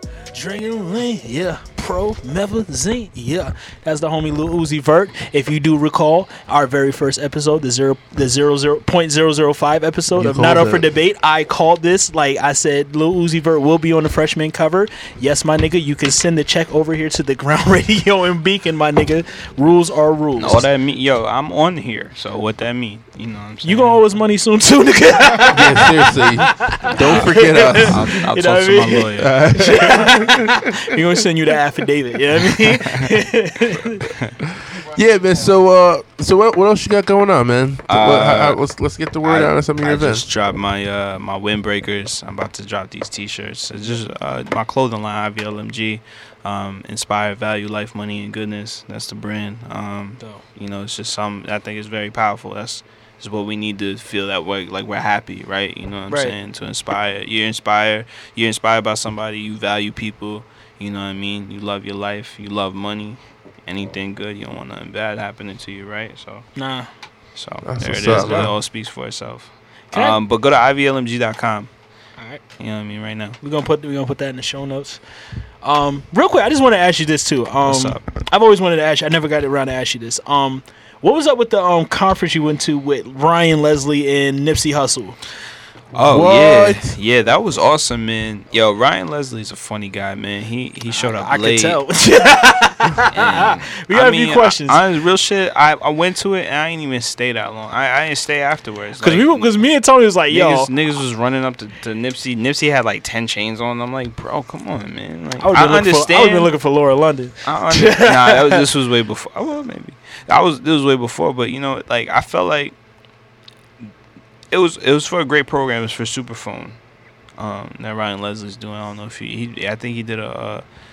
Drinking lean, yeah. Promethazine, yeah. That's the homie Lil Uzi Vert. If you do recall, our very first episode, the zero, the zero zero point zero zero five episode You of Not Up for. Debate, I called this like I said. Lil Uzi Vert will be on the freshman cover. Yes, my nigga, you can send the check over here to the Ground Radio and Beacon, my nigga. Rules are rules. All that mean, yo, I'm on here. So what that mean? You know what I'm saying? you gonna owe us money soon too, nigga. Yeah, seriously. Don't forget us. I'll, I'll You talk know to what I my mean? lawyer. we gonna send you the affidavit. You know what I mean? Yeah, man. So, uh, so what, what else you got going on, man? What- Uh, how- how- let's let's get the word I- out on some of your I events. just dropped my uh my windbreakers. I'm about to drop these T-shirts. It's just uh, my clothing line, IVLMG, um, inspired value, life, money, and goodness. That's the brand. Um, you know, it's just some I think it's very powerful. That's is what we need to feel that way, like we're happy, right? You know what I'm Right. saying? To inspire, you're inspired. You're inspired by somebody. You value people. You know what I mean? You love your life. You love money. Anything good, you don't want nothing bad happening to you, right? So. Nah. So That's there it is. up, It all speaks for itself. Can I- Um, but go to ivlmg.com. All right. You know what I mean? Right now. We're gonna put we're gonna put that in the show notes. Um, real quick, I just want to ask you this too. Um, What's up? I've always wanted to ask you. I never got around to ask you this. Um, what was up with the um conference you went to with Ryan Leslie and Nipsey Hussle? Oh What? yeah, yeah, that was awesome, man. Yo, Ryan Leslie's a funny guy, man. He he showed up I late. could tell. We got I a few questions. I, I, real shit. I, I went to it and I didn't even stay that long. I, I didn't stay afterwards. Because Like, we because me and Tony was like, yo, Niggas, niggas was running up to, to Nipsey. Nipsey had like ten chains on. I'm like, bro, come on, man. Like, I was I, for I understand. was been looking for Lauren London. I under- nah, that was, this was way before. Oh, well, maybe that was this was way before. But you know, like I felt like it was it was for a great program. It was for Superphone um, that Ryan Leslie's doing. I don't know if he, he I think he did a. Uh,